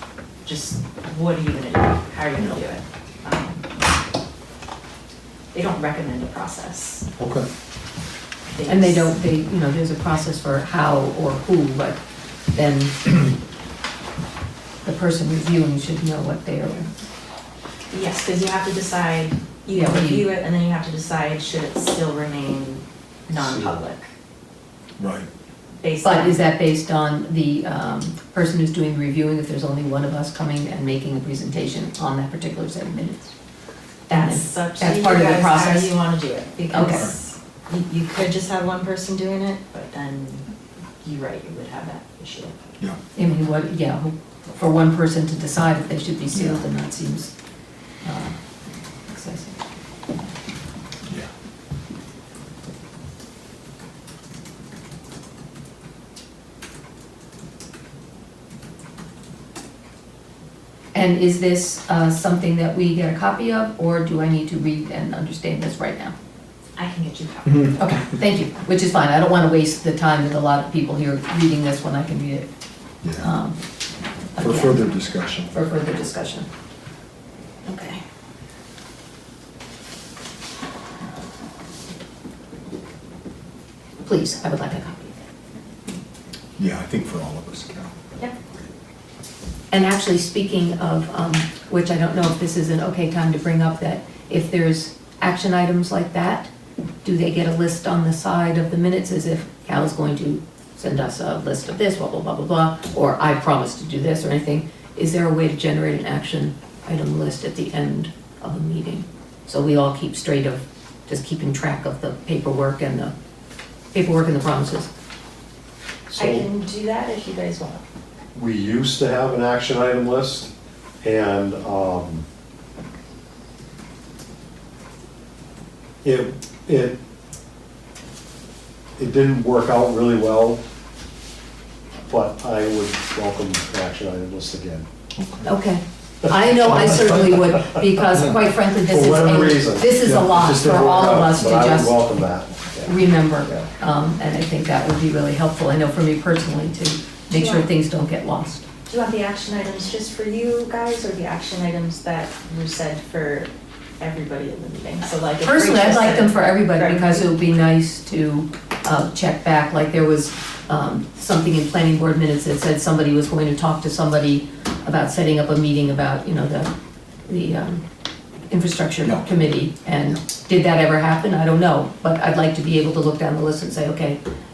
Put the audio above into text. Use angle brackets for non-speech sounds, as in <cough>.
just, what are you gonna do? How are you gonna do it? Um, They don't recommend a process. Okay. And they just- don't, they, you know, there's a process for how or who, but then the person reviewing should know what they're, Yes, because you have to decide, you Yeah, can what do you- review it, and then you have to decide should it still remain non-public? Right. Based but on, is that based on the um, person who's doing the reviewing, if there's only one of us coming and making a presentation on that particular set of minutes? that's up to that's you part of the guys how process? you want to do it, because you, you could just have one person doing it, but then you're right, you would have that issue. Yeah. I mean, what, yeah, who- for one person to decide if they should be sealed, and that seems uh, excessive. Yeah. And is this uh, something that we get a copy of, or do I need to read and understand this right now? I can get you a copy. Mhm. Okay, thank you, which is fine, I don't want to waste the time with a lot of people here reading this when I can read it. Yeah. um, For again, further discussion. For further discussion. Okay. Please, I would like a copy. Yeah, I think for all of us, Carol. Yep. And actually, speaking of, um, which I don't know if this is an okay time to bring up, that if there's action items like that, do they get a list on the side of the minutes as if Cal is going to send us a list of this, blah, blah, blah, blah, blah, or I promise to do this or anything? Is there a way to generate an action item list at the end of a meeting? So we all keep straight of, just keeping track of the paperwork and the, paperwork and the promises. I So can do that if you guys want. we used to have an action item list and um, it, it, it didn't work out really well, but I would welcome an action item list again. Okay. I know I certainly would, <laughs> because quite frankly, this is. For whatever a- reason. This is Yeah, a it lot just for didn't work all of out, us to But I would just welcome that. yeah. remember. Yeah. Um, and I think that would be really helpful, I know for me personally, to make sure things don't get lost. Do you want the action items just for you guys, or the action items that were said for everybody in the meeting? So like. if we Personally, I'd just like said- them for everybody, Right. because it would be nice to, uh, check back, like there was, um, something in planning board minutes that said somebody was going to talk to somebody about setting up a meeting about, you know, the, the, um, infrastructure Yeah. committee, and did that ever happen? I don't know, but I'd like to be able to look down the list and say, okay,